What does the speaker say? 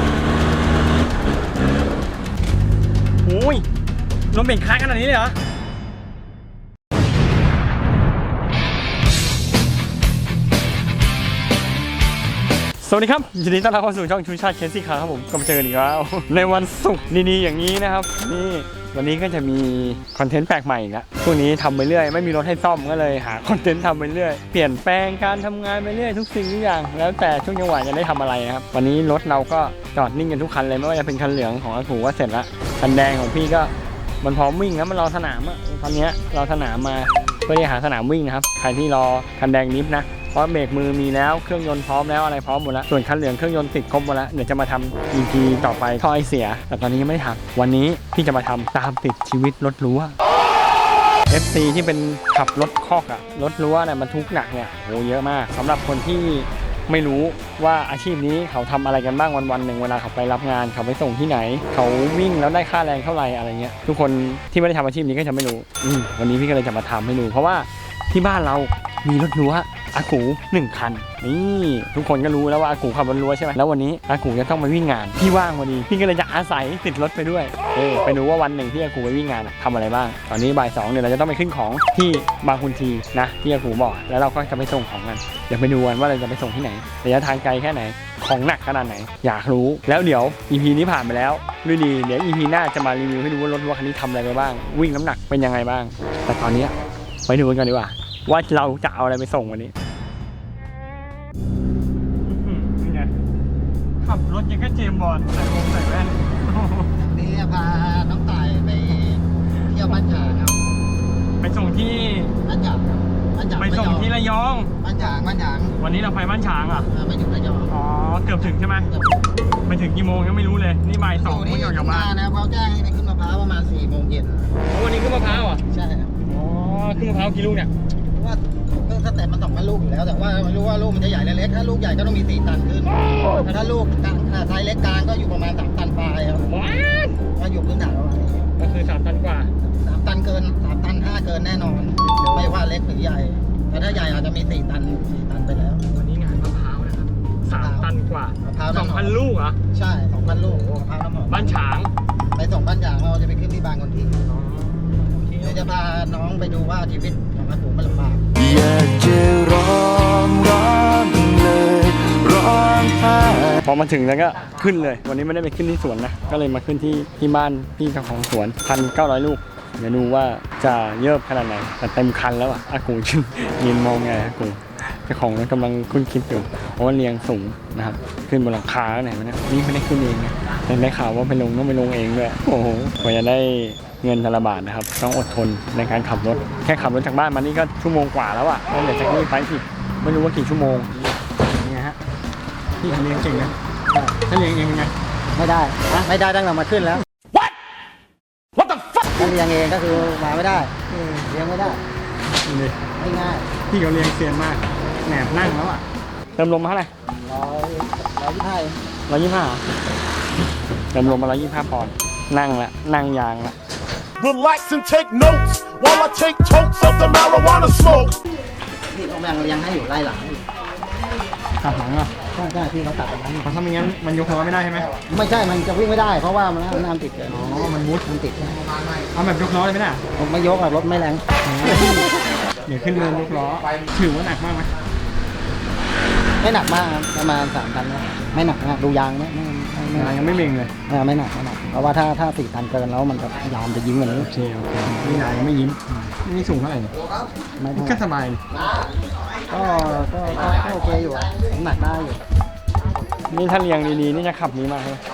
โอ้ยลมเบ่งค้างขนาดนี้เลยเหรอ วัสดีครับยินดีต้อนรับเข้าสู่ช่องชูชาติเคสซี่คาร์ครับผมก็มาเจอกันอีกแล้วในวันศุกร์ดีๆอย่างนี้นะครับ นี่วันนี้ก็จะมีคอนเทนต์แปลกใหม่อีกแล้วช่วงนี้ทำไปเรื่อยไม่มีรถให้ซ่อมก็เลยหาคอนเทนต์ทำไปเรื่อยเปลี่ยนแปลงการทำงานไปเรื่อยทุกสิ่งทุกอย่าง แล้วแต่ช่วงจังหวะจะได้ทำอะไรนะครับวันนี้รถเราก็จอดนิ่งกันทุกคันเลยไม่ว่าจะเป็นคันเหลืองของอาถูว่าเสร็จละคันแดงของพี่ก็มันพร้อมวิ่งแล้วมันรอสนามอะตอนเนี้ยรอสนามมาเพื่อที่หาสนามวิ่งนะครับใครที่รอคันแดงนิฟนะ เพราะเบรกมือมีแล้วเครื่องยนต์พร้อมแล้วอะไรพร้อมหมดแล้วส่วนคันเหลืองเครื่องยนต์ติดครบหมดแล้วเดี๋ยวจะมาทำ EP ต่อไปท่อไอเสีย แต่ตอนนี้ยังไม่ทำวันนี้พี่จะมาทำตามติดชีวิตรถรั้ว FC ที่เป็นขับรถคอกอะรถรั้วเนี่ยมันทุกข์หนักเนี่ยโหเยอะมากสำหรับคนที่ไม่รู้ว่าอาชีพนี้เขาทำอะไรกันบ้างวันวันๆหนึ่งเวลาเขาไปรับงานเขาไปส่งที่ไหน เขาวิ่งแล้วได้ค่าแรงเท่าไหร่อะไรเงี้ยทุกคนที่ไม่ได้ทำอาชีพนี้ก็จะไม่รู้วันนี้พี่ก็เลยจะมาทำให้ดูเพราะว่าที่บ้านเรามีรถรั้ว อากูหนึ่งคัน นี่ทุกคนก็รู้แล้วว่าอากูขับรถรั้วใช่ไหมแล้ววันนี้อากูจะต้องไปวิ่งงานพี่ว่างพอดีพี่ก็เลยจะอาศัยติดรถไปด้วยเออไปดูว่าวันหนึ่งที่อากูไปวิ่งงานอะทำอะไรบ้าง ตอนนี้บ่ายสองเนี่ยเราจะต้องไปขึ้นของที่บางคุณทีนะที่อากูบอกแล้วเราก็จะไปส่งของกันเดี๋ยวไปดูกันว่าเราจะไปส่งที่ไหนระยะทางไกลแค่ไหนของหนักขนาดไหน อยากรู้แล้วเดี๋ยว EP นี้ผ่านไปแล้วด้วยดีเดี๋ยว EP หน้าจะมารีวิวให้ดูว่ารถรั้วคันนี้ทำอะไรไปบ้าง วิ่งน้ำหนักเป็นยังไงบ้าง แต่ตอนนี้ไปดูกันก่อนดีกว่าว่าเราจะเอาอะไรไปส่งวันนี้ ขับรถยังก็เจมบอลใส่วงใส่แว่นนี่พาน้องต่ายไปเที่ยวบ้านฉางครับไปส่งที่บ้านฉางบ้านฉางไปส่งที่ระยองบ้านฉางบ้านฉางวันนี้เราไปบ้านฉางอะเออไปถึงระยองอ๋อเกือบถึงใช่ไหมไปถึงกี่โมงยังไม่รู้เลยนี่บ่ายสองยู่เพิ่งนี่ออกจากบ้านนะเขาแจ้งให้ไปขึ้นมะพร้าวประมาณ4ี่โมงเย็นวันนี้ขึ้นมะพร้าวอะใช่ครับอ๋อขึ้นมะพร้าวกี่ลูกเนี่ย ลูกอยู่แล้ว แต่ว่าไม่รู้ว่าลูกมันจะใหญ่หรือเล็ก ถ้าลูกใหญ่ก็ต้องมีสี่ตันขึ้นถ้าลูกกลางอ่าไซส์เล็กกลางก็อยู่ประมาณสามตันปลายครับว้าวก็อยู่พื้นฐานประมาณนี้ก็คือสามตันกว่าสามตันเกินสามตันห้าเกินแน่นอน ไม่ว่าเล็กหรือใหญ่แต่ถ้าใหญ่อาจจะมีสี่ตันสี่ตันไปแล้ว วันนี้งานมะพร้าวนะครับสามตันกว่ามะพร้าวสองน้ำหอพันมลูกเหรอใช่สองพันลูกมะพร้าวน้ำหอมบ้านฉางไปส่งบ้านยางเราจะไปขึ้นที่บางคนที่อ๋อโอเคเดี๋ยวจะพาน้องไปดูว่าชีวิตของอากูมันลำบากอยากจะร้องร้องเลยร้องไห้พอมาถึงแล้วก็ขึ้นเลย วันนี้ไม่ได้ไปขึ้นที่สวนนะ ก็เลยมาขึ้นที่ที่บ้านพี่เจ้าของสวนพันเก้าร้อยลูก เดี๋ยวดูว่าจะเยอะขนาดไหนแต่เต็มคันแล้วอะอากูชื่อยืนมองไงอากู เจ้าของนั้นกำลังคุ้นคิดอยู่เพราะว่าเรียงสูงนะครับขึ้นบนหลังคาไหนมาเนี่ยนี่ไม่ได้ขึ้นเองนะแต่ได้ข่าวว่าไปลงต้องไปลงเองด้วยโอ้โหกว่าจะได้เงินแต่ละบาทนะครับ ต้องอดทนในการขับรถ แค่ขับรถจากบ้านมานี่ก็ชั่วโมงกว่าแล้วอะแล้วเดี๋ยวจากนี้ไปอีกไม่รู้ว่ากี่ชั่วโมงนี่ฮะพี่เขาเลี้ยงเก่งนะถ้าเลี้ยงเองเป็นไงไม่ได้นะไม่ได้ตั้งแต่มาขึ้นแล้ว What What the fuck ถ้าเลี้ยงเองก็คือมาไม่ได้เลี้ยงไม่ได้นี่ดิไม่ง่ายพี่เขาเลี้ยงเซียนมาก แหนบนั่งแล้วอะเติมลมมาเท่าไหร่ร้อยร้อยยี่สิบห้าร้อยยี่ห้าเติมลมมาร้อยยี่ห้าปอนด์นั่งละนั่งยางละ Relax and take notes while I take totes of the marijuana smoke. พี่เขาแบ่งเลี้ยงให้อยู่ไล่หลังอยู่ตัดหลังอะใช่ใช่พี่เขาตัดตรงนั้นอยู่เพราะถ้าไม่งั้นมันยกล้อไม่ได้ใช่ไหมไม่ใช่ มันจะวิ่งไม่ได้เพราะว่ามันน้ำติดเกินอ๋อ มันมุดมันติดเอาแบบยกล้อเลยไหมน่ะผมไม่ยกอะรถไม่แรงเดี๋ยวขึ้นเนินยกล้อถือว่าหนักมากไหม ไม่หนักมากครับประมาณสามตันนะไม่หนักนะดูยางไม่ไม่ไม่ไม่ยางยังไม่เบ่งเลยอ่าไม่หนักไม่หนักเพราะว่าถ้าถ้าสี่ตันเกินแล้วมันจะยามจะยิงกว่านี้โอเคโอเคนี่ยางยังไม่ยิ้มนี่สูงเท่าไหร่เนี่ยไม่ก็เท่าสบายนี่ก็ก็ก็ก็โอเคอยู่อะน้ำหนักได้อยู่ นี่ถ้าเรียงดีๆนี่จะขับนี้มากเลย